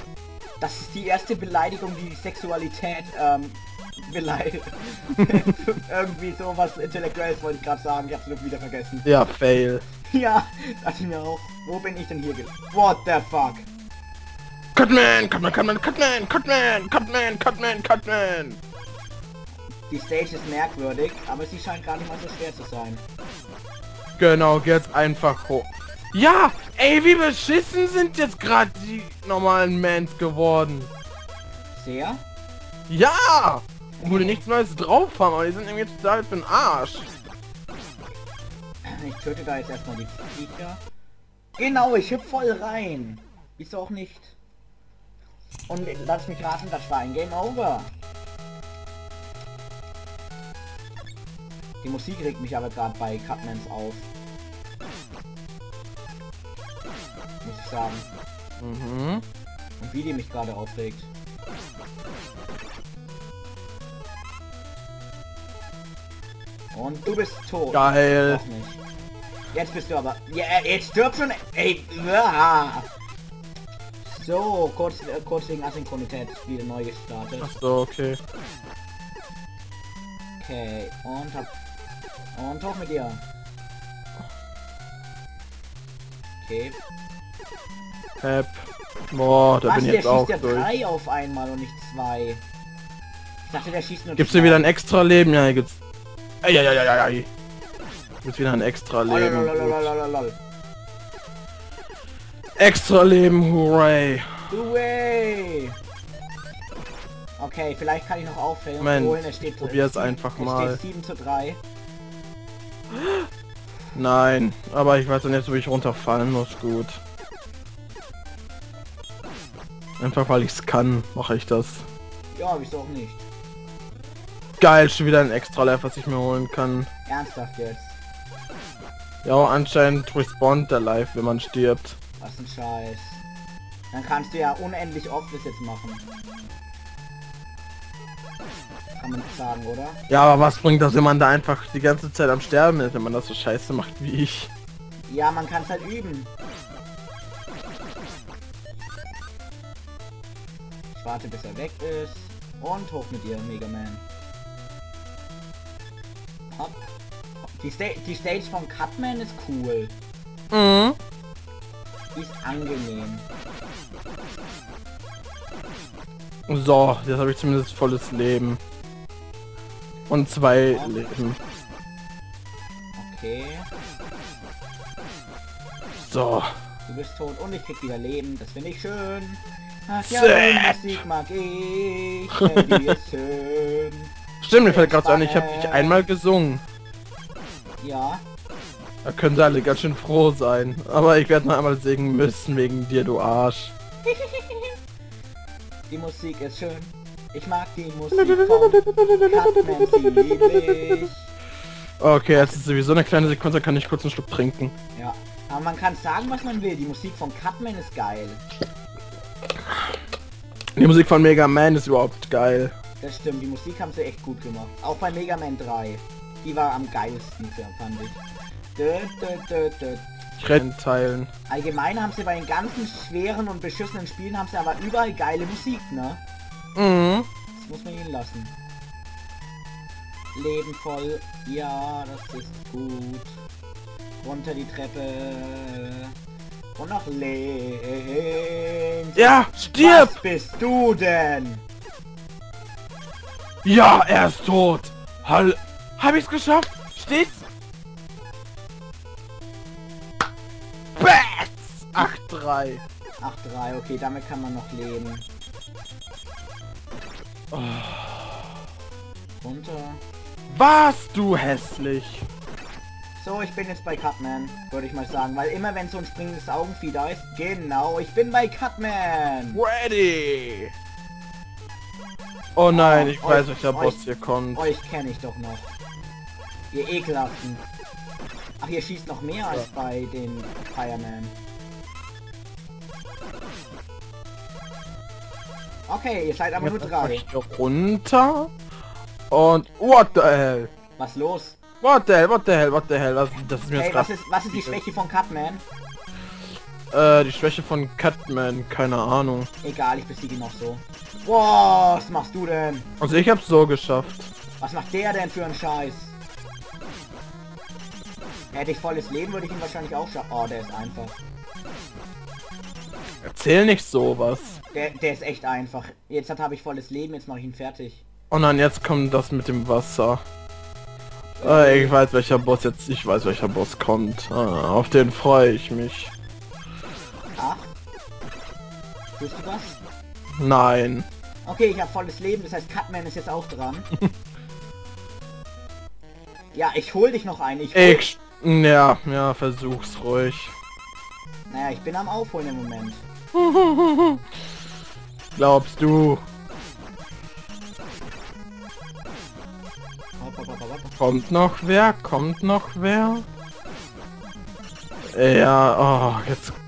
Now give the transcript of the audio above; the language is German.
Das ist die erste Beleidigung, die die Sexualität ähm, beleidigt. Irgendwie sowas Intellektuelles wollte ich gerade sagen, ich hab's nur wieder vergessen. Ja, fail. Ja, dachte ich mir auch. Wo bin ich denn hier? ge- What the fuck? Cutman, Cutman, Cutman, Cutman, Cutman, Cutman, Cutman, Cutman. Die Stage ist merkwürdig, aber sie scheint gar nicht mal so schwer zu sein. Genau, geh jetzt einfach hoch. Ja, ey, wie beschissen sind jetzt gerade die normalen Mans geworden. Sehr? Ja! Wo die nichts Neues drauf haben, aber die sind irgendwie total für den Arsch. Ich töte da jetzt erstmal die Viecher. Genau, ich hüpf voll rein. Wieso auch nicht? Und lass mich raten, das war ein Game Over. Die Musik regt mich aber gerade bei Cutmans auf. Sagen. Mhm. Und wie die mich gerade aufregt. Und du bist tot. Geil. Jetzt bist du aber... Ja, jetzt stirb schon... Ey, ja. So, kurz, äh, kurz wegen Asynchronität wieder neu gestartet. Ach so, okay. Okay, und hab... Und hoch mit dir. Okay. Hep. Boah, da Was, bin ich jetzt auch schießt ja durch. drei auf einmal und nicht zwei. Ich dachte, der schießt nur Gibt's zwei. dir wieder ein extra Leben? Ja, hier gibt's. Eieieiei. Gibt's wieder ein extra Leben. Extra Leben, hooray. Hooray! Okay, vielleicht kann ich noch auffällen und Moment, holen. Es steht probier's einfach es mal. steht 7 zu 3. Nein, aber ich weiß jetzt, wo ich runterfallen muss. Gut. Einfach weil ich's kann, mache ich das. Ja, wieso auch nicht? Geil, schon wieder ein extra Life, was ich mir holen kann. Ernsthaft jetzt. Ja, anscheinend respawnt der Life, wenn man stirbt. Was ein Scheiß. Dann kannst du ja unendlich oft das jetzt machen. Kann man nicht sagen, oder? Ja, aber was bringt das, wenn man da einfach die ganze Zeit am Sterben ist, wenn man das so scheiße macht wie ich? Ja, man kann es halt üben. Warte, bis er weg ist. Und hoch mit dir, Mega Man. Hopp. Die, Sta die Stage von Cutman ist cool. Mhm. Die ist angenehm. So, jetzt habe ich zumindest volles Leben. Und zwei Leben. Okay. So. Du bist tot und ich krieg wieder Leben. Das finde ich schön. Ach ja, Musik mag ich. Stimmt, mir fällt gerade ein, ich habe dich einmal gesungen. Ja. Da können sie alle ganz schön froh sein. Aber ich werde noch einmal singen müssen wegen dir, du Arsch. Die Musik ist schön. Ich mag die Musik. Okay, jetzt ist sowieso eine kleine Sekunde, kann ich kurz einen Schluck trinken. Ja. Aber man kann sagen, was man will. Die Musik von Cutman ist geil. Die Musik von Mega Man ist überhaupt geil. Das stimmt, die Musik haben sie echt gut gemacht. Auch bei Mega Man 3. Die war am geilsten, fand ich. Dö, dö, dö, in Teilen. Allgemein haben sie bei den ganzen schweren und beschissenen Spielen haben sie aber überall geile Musik, ne? Mhm. Das muss man ihnen lassen. Leben voll. Ja, das ist gut. Runter die Treppe. Und nach links. Ja, stirb! Was bist du denn? Ja, er ist tot. Hall. Hab ich's geschafft? Steht's? Bats! 8-3. 8-3, okay, damit kann man noch leben. Oh. Runter. Was, du hässlich? So, ich bin jetzt bei Cutman, würde ich mal sagen. Weil immer wenn so ein springendes Augenvieh da ist, genau, ich bin bei Cutman. Ready! Oh nein, Oh, ich weiß, euch- welcher euch- Boss hier kommt. Euch kenne ich doch noch. Ihr ekelhaften. Ach, ihr schießt noch mehr als bei den Fireman. Okay, ihr seid aber nur drei. runter. Und what the hell? Was los? What the hell, what the hell, what the hell? Was, das ist mir Hey, was ist, was ist die Schwäche von Cutman? äh, die Schwäche von Catman? Keine Ahnung. Egal, ich besiege ihn noch so. Boah, was machst du denn? Also ich hab's so geschafft. Was macht der denn für einen Scheiß? Hätte ich volles Leben, würde ich ihn wahrscheinlich auch schaffen. Oh, der ist einfach. Erzähl nicht sowas. Der, der ist echt einfach. Jetzt habe ich volles Leben, jetzt mache ich ihn fertig. Oh nein, jetzt kommt das mit dem Wasser. Äh, ich weiß welcher Boss jetzt, ich weiß welcher Boss kommt. Ah, auf den freue ich mich. Ach. Tust du was? Nein. Okay, ich habe volles Leben, das heißt Cutman ist jetzt auch dran. ja, ich hol dich noch ein. Ich. Ich, ja, ja, versuch's ruhig. Naja, ich bin am Aufholen im Moment. Glaubst du? Kommt noch wer? Kommt noch wer? Ja, oh, jetzt,